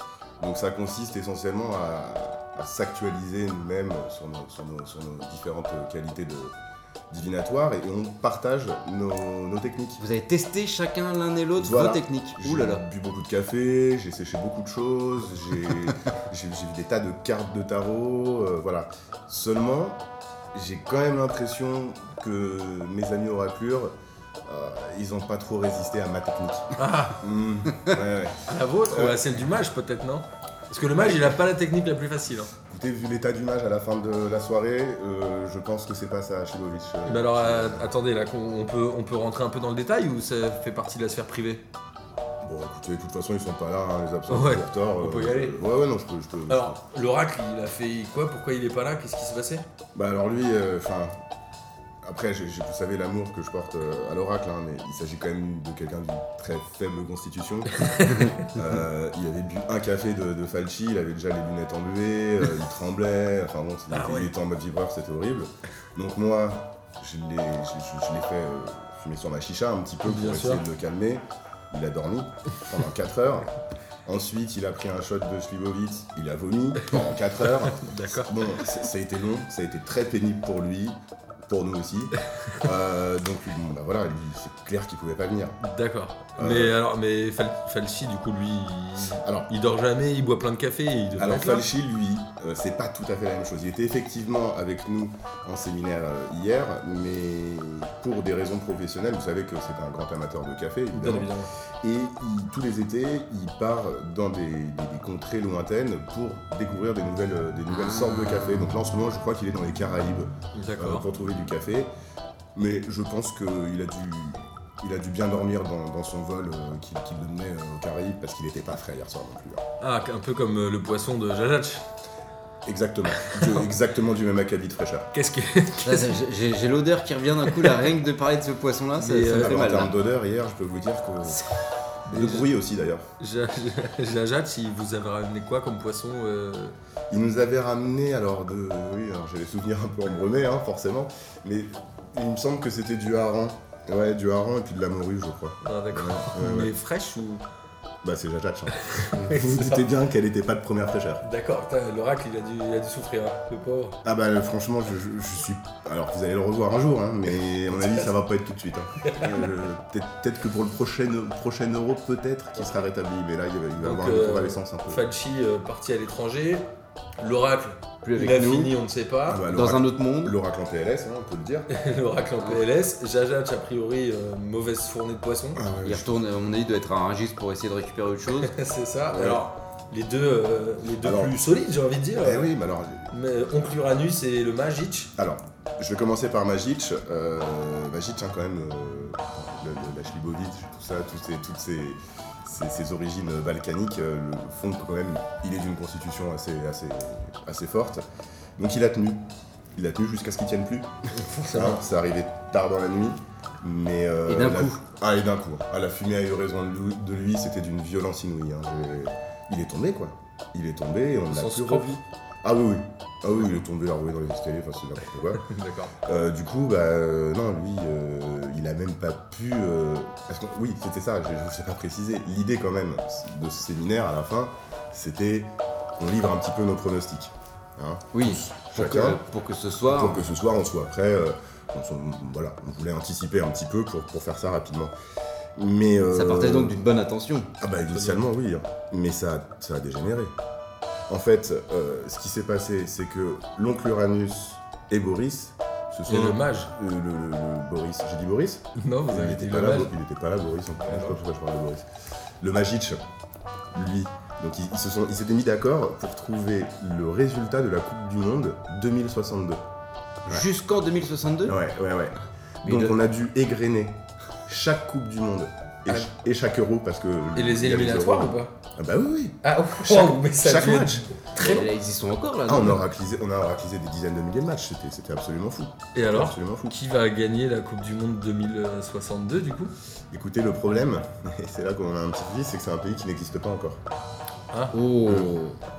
Donc ça consiste essentiellement à, à s'actualiser nous-mêmes sur nos, sur nos- sur nos différentes qualités de divinatoires et on partage nos, nos techniques. Vous avez testé chacun l'un et l'autre Voilà. vos techniques. J'ai Ouh là là. bu beaucoup de café, j'ai séché beaucoup de choses, j'ai j'ai- j'ai vu des tas de cartes de tarot, euh, voilà. Seulement, j'ai quand même l'impression que mes amis oraclures, euh, ils n'ont pas trop résisté à ma technique. Ah, Hmm, ouais, ouais. la vôtre ou à celle du mage peut-être, non Parce que le mage, il a pas la technique la plus facile. Hein. Écoutez, vu l'état du mage à la fin de la soirée, euh, je pense que c'est pas ça, Chibovic. Euh, Bah alors, euh, attendez, là, qu'on- on peut, on peut rentrer un peu dans le détail ou ça fait partie de la sphère privée Bon, écoutez, de toute façon, ils sont pas là, hein, les absents Ouais, pour tort. euh, on peut y aller. Ouais, ouais, non, je peux. Je peux Alors, l'oracle, il a fait quoi Pourquoi il est pas là Qu'est-ce qui se passait Bah alors lui, enfin... après, j'ai- j'ai- vous savez l'amour que je porte euh, à l'oracle, hein, mais il s'agit quand même de quelqu'un d'une très faible constitution. Euh, il avait bu un café de, de Falchi, il avait déjà les lunettes embuées, euh, il tremblait, enfin bon, il, Ah était, il ouais. était en mode vibreur, c'était horrible. Donc moi, je l'ai je- je- je l'ai fait euh, fumer sur ma chicha un petit peu pour Bien essayer sûr. de le calmer. Il a dormi pendant 4 heures. Ensuite, il a pris un shot de Slivovitz, il a vomi pendant 4 heures. D'accord. Bon, ça ça a été long, ça a été très pénible pour lui, pour nous aussi. Euh, donc bon, bah voilà, lui, c'est clair qu'il pouvait pas venir. D'accord. Euh. Mais alors, mais Fal- Falchi, du coup, lui, il, Alors, il dort jamais, il boit plein de café, il devrait alors être là. Falchi, lui, euh, c'est pas tout à fait la même chose. Il était effectivement avec nous en séminaire euh, hier, mais pour des raisons professionnelles, vous savez que c'est un grand amateur de café, Bien évidemment. évidemment. Et il- tous les étés, il part dans des, des- des contrées lointaines pour découvrir des nouvelles, euh, des nouvelles sortes de café. Donc là, en ce moment, je crois qu'il est dans les Caraïbes. euh, D'accord. pour trouver du café. Mais je pense qu'il a dû, il a dû bien dormir dans, dans son vol euh, qui, qui le menait euh, aux Caraïbes parce qu'il n'était pas frais hier soir non plus. hein. Ah, un peu comme euh, le poisson de Jajach. Exactement. Du- exactement du même acabit de fraîcheur. Qu'est-ce que. Là, ça- j'ai j'ai l'odeur qui revient d'un coup, là, rien que de parler de ce poisson là, ça, Mais, ça me euh, fait en mal. hein. là. termes d'odeur, hier, je peux vous dire que. Et de bruit aussi d'ailleurs. Ja- Ja- Jajach, il vous avait ramené quoi comme poisson euh, Il nous avait ramené, alors de. Oui, alors j'ai les souvenirs un peu embrumés, hein, forcément. Mais il me semble que c'était du hareng. Ouais, du hareng et puis de la morue, je crois. Ah, d'accord. Ouais, ouais, ouais. Mais fraîche ou. Bah, c'est Jajach. Hein. vous vous doutez bien qu'elle n'était pas de première fraîcheur. D'accord, putain, l'oracle, il, a dû- il a dû souffrir, hein, le pauvre. Ah bah euh, franchement, je, je- je suis... Alors vous allez le revoir un jour, hein, mais à mon avis ça va pas être tout de suite. hein. Euh, peut-être, peut-être que pour le prochain, prochain euro, peut-être qu'il sera rétabli, mais là il va, il va Donc, avoir euh, une convalescence un peu. Falchi euh, parti à l'étranger. L'oracle, Plus il avec a nous, fini, on ne sait Ah pas. bah, dans l'oracle, un autre monde. l'oracle en PLS, hein, on peut le dire. L'oracle en PLS. Jajach, a priori, euh, mauvaise fournée de poissons. Ah, ouais, Il retourne, à mon avis, doit être à un registre pour essayer de récupérer autre chose. C'est ça. Ouais. Alors, les deux, euh, les deux Alors- plus solides, j'ai envie de dire. Eh oui, mais alors, Mais euh, Oncle Uranus et le Magic. alors, je vais commencer par Magic. Euh, Magic, hein, quand même, euh, le- le- la Schlibovitch, tout ça, tous ces- toutes ces, ces- ces origines balkaniques euh, le font que quand même il est d'une constitution assez, assez, assez forte. Donc il a tenu. Il a tenu jusqu'à ce qu'il tienne plus. Forcément. Hein, c'est arrivé tard dans la nuit. Mais euh, Et d'un la- coup. Ah, et d'un coup. Ah, la fumée a eu raison de lui, de lui, c'était d'une violence inouïe. hein. Je- Il est tombé, quoi. Il est tombé et on Au l'a sens plus propre. revu. Ah oui, oui. Ah oui, il est tombé, la roué dans les escaliers, enfin c'est n'importe quoi. D'accord. Euh, du coup, bah euh, non, lui, euh, il a même pas pu. euh, parce que, oui, c'était ça, je ne sais pas préciser. L'idée, quand même, de ce séminaire à la fin, c'était on livre un petit peu nos pronostics. Hein, Oui, pour que, chacun. pour que ce soir. pour que ce soir on soit prêt. euh, on, s'en- voilà, on voulait anticiper un petit peu pour, pour faire ça rapidement. Mais euh, Ça partait donc d'une bonne intention. ah bah initialement oui, hein. mais ça, ça a dégénéré. En fait, euh, ce qui s'est passé, c'est que l'oncle Uranus et Boris se sont. Et le mage. Euh, le, le- le Boris, j'ai dit Boris Non, vous Il avez n'était été pas, le là, mage. Bo- il était pas là, Boris. en fait. Je sais pas non. pourquoi je parle de Boris. Le Magic, lui. Donc ils, ils se sont, ils s'étaient mis d'accord pour trouver le résultat de la Coupe du Monde 2062. Ouais. Jusqu'en 2062 Ouais, ouais, ouais. Mais Donc de- on a dû égrener chaque Coupe du Monde et, Ah. ch- et chaque euro parce que. Et il les y a éliminatoires euros. ou pas Ah bah oui, oui. Ah, oh, Chaque, mais ça chaque devait être match. Très long. Là, ils y sont encore là. Ah, on non a raclisé, on a raclisé des dizaines de milliers de matchs. C'était, c'était absolument fou. Et alors Absolument fou. Qui va gagner la Coupe du Monde 2062 du coup Écoutez, le problème, et c'est là qu'on a un petit vice, c'est que c'est un pays qui n'existe pas encore. Oh